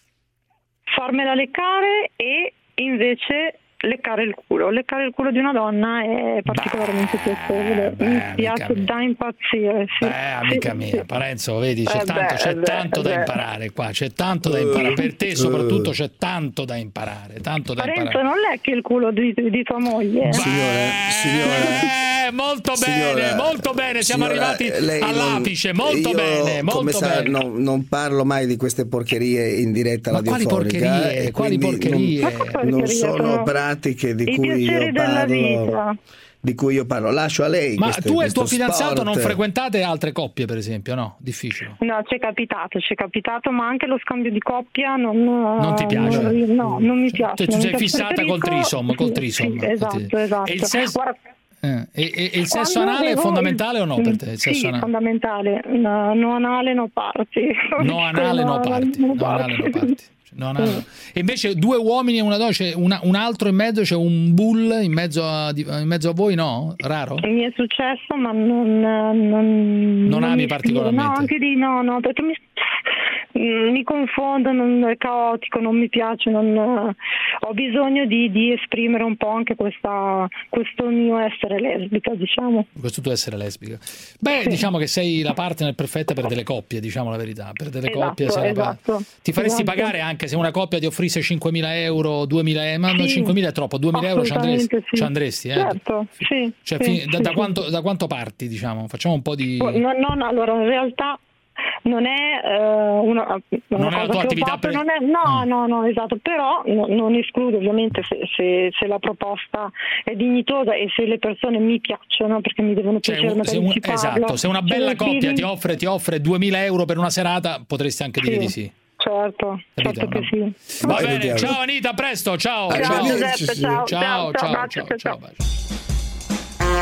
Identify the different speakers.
Speaker 1: Farmela leccare e invece leccare il culo. Leccare il culo di una donna è particolarmente piacevole, mi piace da impazzire. Sì.
Speaker 2: Eh, amica mia, Parenzo, vedi, c'è
Speaker 1: Eh
Speaker 2: tanto,
Speaker 1: beh,
Speaker 2: c'è
Speaker 1: eh beh,
Speaker 2: tanto
Speaker 1: eh
Speaker 2: da
Speaker 1: beh.
Speaker 2: imparare qua, c'è tanto da
Speaker 1: Eh,
Speaker 2: imparare, per te
Speaker 1: eh.
Speaker 2: soprattutto c'è tanto da imparare, tanto da
Speaker 1: Parenzo,
Speaker 2: imparare.
Speaker 1: non lecchi il culo di, di tua moglie.
Speaker 2: Signore, Eh, molto bene,
Speaker 3: Signora-
Speaker 2: molto bene, siamo
Speaker 3: signora,
Speaker 2: arrivati
Speaker 3: eh, lei non-
Speaker 2: all'apice, molto
Speaker 3: io,
Speaker 2: bene,
Speaker 3: come
Speaker 2: molto
Speaker 3: sa,
Speaker 2: bene.
Speaker 3: non, non parlo mai di queste porcherie in diretta
Speaker 2: Ma quali
Speaker 3: radiofonica. eh,
Speaker 2: porcherie?
Speaker 3: e
Speaker 2: Quali
Speaker 3: quindi
Speaker 2: porcherie? Ma che
Speaker 3: Non,
Speaker 2: porcherie?
Speaker 3: non sono
Speaker 2: Sono
Speaker 3: pratiche di
Speaker 2: i
Speaker 3: cui
Speaker 2: piaceri
Speaker 3: io
Speaker 2: della
Speaker 3: parlo.
Speaker 2: vita.
Speaker 3: Di cui io parlo, lascio a lei.
Speaker 2: Ma
Speaker 3: questo-
Speaker 2: tu e il tuo
Speaker 3: questo
Speaker 2: fidanzato non
Speaker 3: sport.
Speaker 2: frequentate altre coppie, per esempio, no? Difficile.
Speaker 1: No, c'è capitato, c'è capitato, ma anche lo scambio di coppia non, eh,
Speaker 2: Non ti piace?
Speaker 1: non- no, non mi piace.
Speaker 2: Cioè, tu
Speaker 1: non mi
Speaker 2: sei
Speaker 1: piace.
Speaker 2: fissata col
Speaker 1: Preferisco-
Speaker 2: trisom, col
Speaker 1: sì,
Speaker 2: trisom.
Speaker 1: sì, esatto, esatto.
Speaker 2: E il sesso-
Speaker 1: Guarda,
Speaker 2: Eh, e, e- e il sesso
Speaker 1: quando
Speaker 2: anale è
Speaker 1: avevo
Speaker 2: fondamentale
Speaker 1: il-
Speaker 2: o no per te? Il
Speaker 1: sì,
Speaker 2: sesso anale?
Speaker 1: fondamentale. No, no anale, no parti.
Speaker 2: No anale, no parti. No anale, no parti. Cioè, No
Speaker 1: Eh.
Speaker 2: anale. E invece due uomini e una donna, c'è una- un altro in mezzo, c'è un bull in mezzo, a, di- in mezzo a voi, no? Raro?
Speaker 1: Mi è successo, ma non. Non, non,
Speaker 2: ami
Speaker 1: mi-
Speaker 2: particolarmente.
Speaker 1: No, anche di no, no, perché mi, mm, mi confondo, non è caotico, non mi piace, non, ho bisogno di, di esprimere un po' anche questa, questo mio essere lesbica, diciamo.
Speaker 2: Questo tu essere lesbica. Beh, diciamo che sei la partner perfetta per delle coppie, diciamo la verità. Per delle
Speaker 1: Esatto,
Speaker 2: coppie sei la pa-
Speaker 1: esatto.
Speaker 2: Ti faresti
Speaker 1: Esatto.
Speaker 2: pagare anche se una coppia ti offrisse 5.000 euro, 2.000 euro, ma no,
Speaker 1: Sì,
Speaker 2: 5.000 è troppo, 2.000 euro ci andresti,
Speaker 1: assolutamente sì.
Speaker 2: ci andresti, eh?
Speaker 1: Certo, sì.
Speaker 2: Cioè,
Speaker 1: sì,
Speaker 2: fin- da,
Speaker 1: sì, Boh,
Speaker 2: da
Speaker 1: sì.
Speaker 2: quanto, da quanto parti, diciamo? Facciamo un po' di...
Speaker 1: Oh, No, no, no, allora in realtà non è eh, una, una
Speaker 2: Non è la
Speaker 1: cosa
Speaker 2: tua
Speaker 1: che ho
Speaker 2: attività
Speaker 1: fatto,
Speaker 2: pre- Mm.
Speaker 1: non è- no, no, no, esatto, però no- non escludo ovviamente se, se- se la proposta è dignitosa e se le persone mi piacciono perché mi devono
Speaker 2: Cioè,
Speaker 1: piacere
Speaker 2: un-
Speaker 1: magari
Speaker 2: se un-
Speaker 1: ci parlo.
Speaker 2: esatto, se una
Speaker 1: Cioè,
Speaker 2: bella
Speaker 1: nel
Speaker 2: coppia
Speaker 1: feeling-
Speaker 2: ti offre, ti offre 2.000 euro per una serata, potresti anche dire
Speaker 1: Sì.
Speaker 2: di sì.
Speaker 1: certo, certo che sì.
Speaker 2: Va
Speaker 1: Vai,
Speaker 2: bene,
Speaker 1: vediamo.
Speaker 2: ciao Anita, a presto, ciao.
Speaker 1: Ciao,
Speaker 2: ciao.
Speaker 1: Giuseppe, ciao,
Speaker 2: ciao,
Speaker 1: ciao, ciao,
Speaker 2: ciao, ciao,
Speaker 1: bacio,
Speaker 2: ciao, bacio.